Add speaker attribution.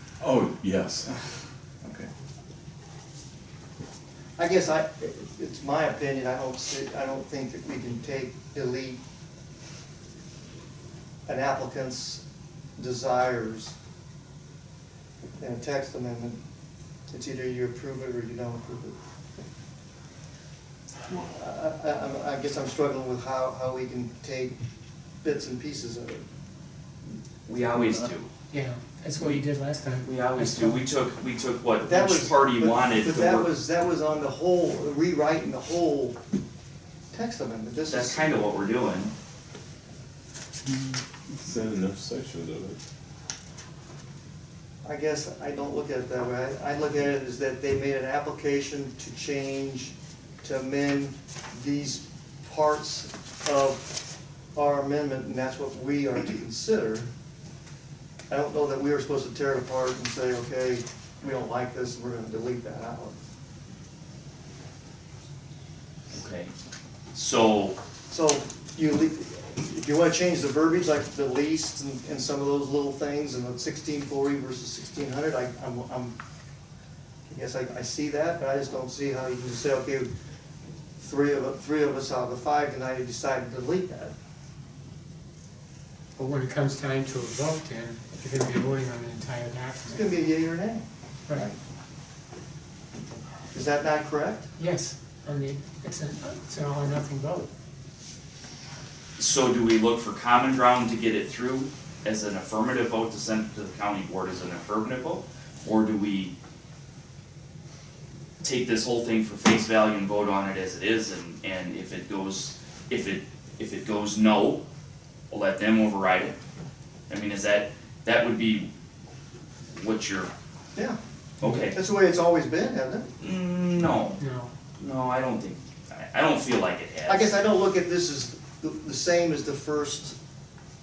Speaker 1: Oh, yes. Okay.
Speaker 2: I guess I, it- it's my opinion, I don't see, I don't think that we can take, delete an applicant's desires in a text amendment. It's either you approve it or you don't approve it. I, I, I'm- I guess I'm struggling with how, how we can take bits and pieces of it.
Speaker 3: We always do.
Speaker 4: Yeah, that's what you did last time.
Speaker 3: We always
Speaker 4: That's
Speaker 3: do.
Speaker 4: fine.
Speaker 3: We took, we took what
Speaker 2: That was-
Speaker 3: each party
Speaker 2: but-
Speaker 3: wanted.
Speaker 2: But
Speaker 3: to
Speaker 2: that
Speaker 3: work-
Speaker 2: was, that was on the whole, rewriting the whole text amendment, this is.
Speaker 3: That's kind of what we're doing.
Speaker 1: Send enough sections of it.
Speaker 2: I guess I don't look at it that way. I I look at it as that they made an application to change, to amend these parts of our amendment, and that's what we are to consider. I don't know that we are supposed to tear it apart and say, okay, we don't like this, we're gonna delete that out.
Speaker 3: Okay. So,
Speaker 2: So you, le- if you wanna change the verbiage, like the least and, and some of those little things, and the sixteen forty versus sixteen hundred, I, I'm, I'm, I guess I, I see that, but I just don't see how you can just say, okay, three of, three of us out of the five tonight have decided to delete that.
Speaker 4: But when it comes time to a vote then, you're gonna be voting on the entire
Speaker 2: It's gonna
Speaker 4: document.
Speaker 2: be a yea or nay.
Speaker 4: Right,
Speaker 2: Is that not correct?
Speaker 4: yes, I mean, it's an, it's an all or nothing vote.
Speaker 3: so do we look for common ground to get it through as an affirmative vote to send it to the county board as an affirmative vote? Or do we take this whole thing for face value and vote on it as it is and, and if it goes, if it, if it goes no, we'll let them override it? I mean, is that, that would be what your,
Speaker 2: Yeah,
Speaker 3: okay.
Speaker 2: that's the way it's always been, hasn't it?
Speaker 3: Mm, no,
Speaker 4: No,
Speaker 3: no, I don't think, I, I don't feel like it has.
Speaker 2: I guess I don't look at this as the, the same as the first,